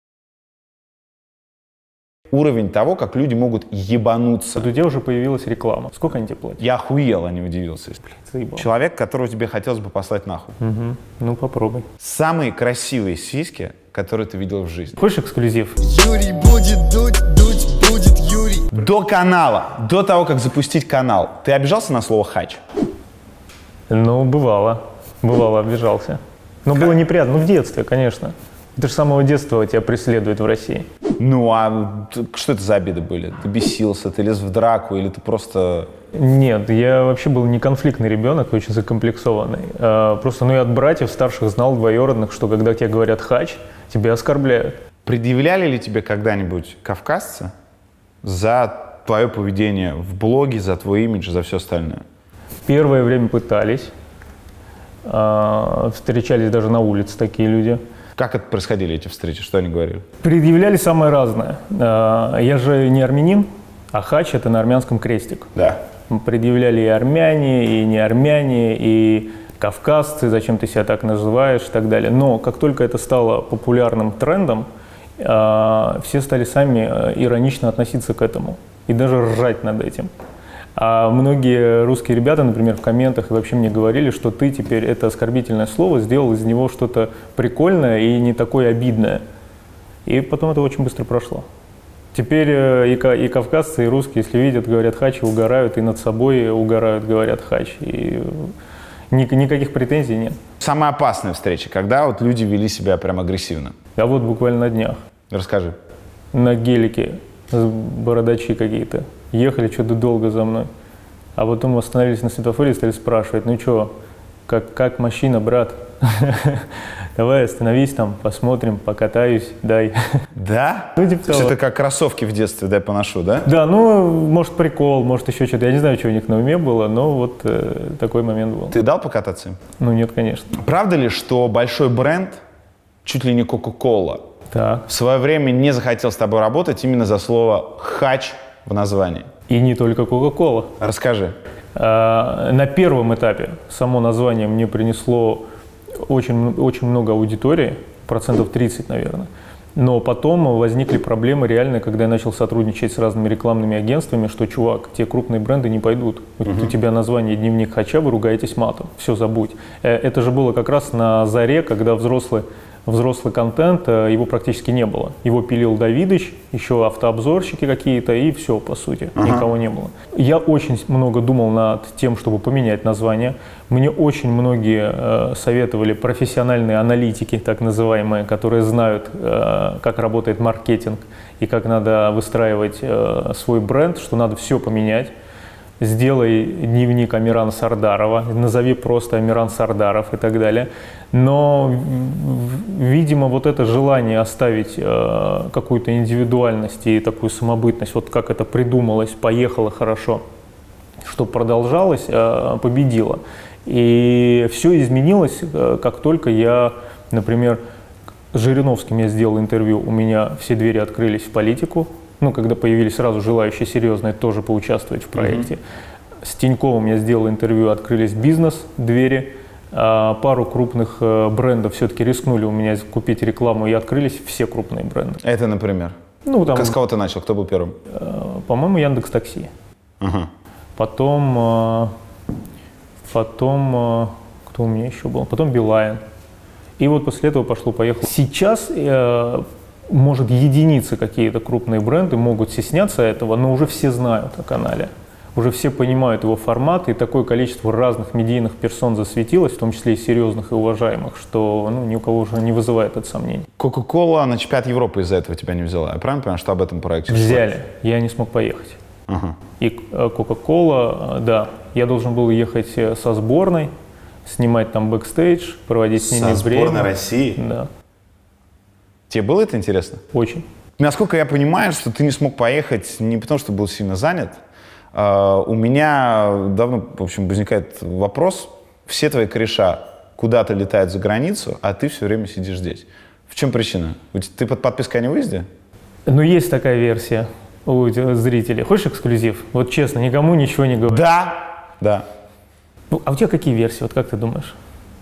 Уровень того, как люди могут ебануться. В Дуде уже появилась реклама. Сколько они тебе платят? Я охуел, а не удивился. Заебал. Человек, которого тебе хотелось бы послать нахуй. Ну попробуй. Самые красивые сиськи, которые ты видел в жизни. Хочешь эксклюзив? Юрий будет дуть, дуть будет Юрий. До канала, до того, как запустить канал. Ты обижался на слово хач? Ну, бывало. Бывало, обижался. Но было неприятно. Ну, в детстве, конечно. Это же с самого детства тебя преследует в России. Ну, а т- что это за обиды были? Ты бесился, ты лез в драку, или ты просто... Нет, я вообще был не конфликтный ребенок, очень закомплексованный. А, Просто, ну, я от братьев старших знал двоюродных, что когда тебе говорят «хач», тебя оскорбляют. Предъявляли ли тебе когда-нибудь кавказцы за твое поведение в блоге, за твой имидж, за все остальное? Первое время пытались. А, Встречались даже на улице такие люди. Как это происходили эти встречи? Что они говорили? Предъявляли самое разное. А, Я же не армянин, а хач – это на армянском крестик. Да. Предъявляли и армяне, и не армяне, и кавказцы, зачем ты себя так называешь и так далее. Но как только это стало популярным трендом, а, все стали сами э, иронично относиться к этому и даже ржать над этим. А многие русские ребята, например, в комментах и вообще мне говорили, что ты теперь это оскорбительное слово сделал из него что-то прикольное и не такое обидное. И потом это очень быстро прошло. Теперь э, и, ка- и кавказцы, и русские, если видят, говорят хач, и угорают, и над собой угорают, говорят хач. И э, ни- никаких претензий нет. Самая опасная встреча, когда вот люди вели себя прям агрессивно. А вот буквально на днях Расскажи. на гелике с- бородачи какие-то ехали что-то долго за мной. А потом остановились на светофоре и стали спрашивать, ну что, как, как машина, брат? Давай остановись там, посмотрим, покатаюсь, дай. Да? Ну, типа То есть того. это как кроссовки в детстве, дай поношу, да? Да, ну, может, прикол, может, еще что-то. Я не знаю, что у них на уме было, но вот э, такой момент был. Ты дал покататься им? Ну, нет, конечно. Правда ли, что большой бренд, чуть ли не Кока-Кола, Так. в свое время не захотел с тобой работать именно за слово «хач» в названии? И не только Кока-Кола. Расскажи. А, На первом этапе само название мне принесло очень, м- очень много аудитории, процентов 30, наверное. Но потом возникли проблемы реально, когда я начал сотрудничать с разными рекламными агентствами, что, чувак, те крупные бренды не пойдут. У- У тебя название «Дневник Хача», вы ругаетесь матом, все, забудь. Э, Это же было как раз на заре, когда взрослый, взрослый контент, э, его практически не было. Его пилил Давидыч, еще автообзорщики какие-то, и все, по сути, никого не было. Я очень с- много думал над тем, чтобы поменять название. Мне очень многие э, советовали профессиональные аналитики, так называемые, которые знают, э, как работает маркетинг и как надо выстраивать э, свой бренд, что надо все поменять. Сделай дневник Амирана Сардарова, назови просто Амиран Сардаров и так далее. Но, в- в- видимо, вот это желание оставить э, какую-то индивидуальность и такую самобытность, вот как это придумалось, поехало хорошо, что продолжалось, э, победило. И все изменилось, э, как только я, например, с Жириновским я сделал интервью, у меня все двери открылись в политику, ну, когда появились сразу желающие серьезные тоже поучаствовать в проекте. С Тиньковым я сделал интервью, открылись бизнес, двери. А, Пару крупных э, брендов все-таки рискнули у меня купить рекламу, и открылись все крупные бренды. Это, например. Ну, там, С кого ты начал? Кто был первым? э, по-моему, Яндекс Такси. Ага. Потом, э, потом, э, кто у меня еще был? Потом Билайн. И вот после этого пошло-поехало. Сейчас, э, может, единицы какие-то крупные бренды могут стесняться этого, но уже все знают о канале. Уже все понимают его формат, и такое количество разных медийных персон засветилось, в том числе и серьезных и уважаемых, что ну, ни у кого уже не вызывает это сомнений. Кока-кола на чемпионат Европы из-за этого тебя не взяла. Я правильно понимаю, что об этом проекте? Взяли, я не смог поехать. Ага. И э, Coca-Cola, э, да, я должен был ехать э, со сборной, снимать там бэкстейдж, проводить с ними время. России. Да, Тебе было это интересно? очень. Насколько я понимаю, что ты не смог поехать не потому, что был сильно занят. А, У меня давно, в общем, возникает вопрос. Все твои кореша куда-то летают за границу, а ты все время сидишь здесь. В чем причина? У тебя- Ты под подпиской о невыезде? Но есть такая версия у э, зрителей. Хочешь эксклюзив? Вот честно, никому ничего не говорю. Да. Да. Ну, а у тебя какие версии? Вот как ты думаешь?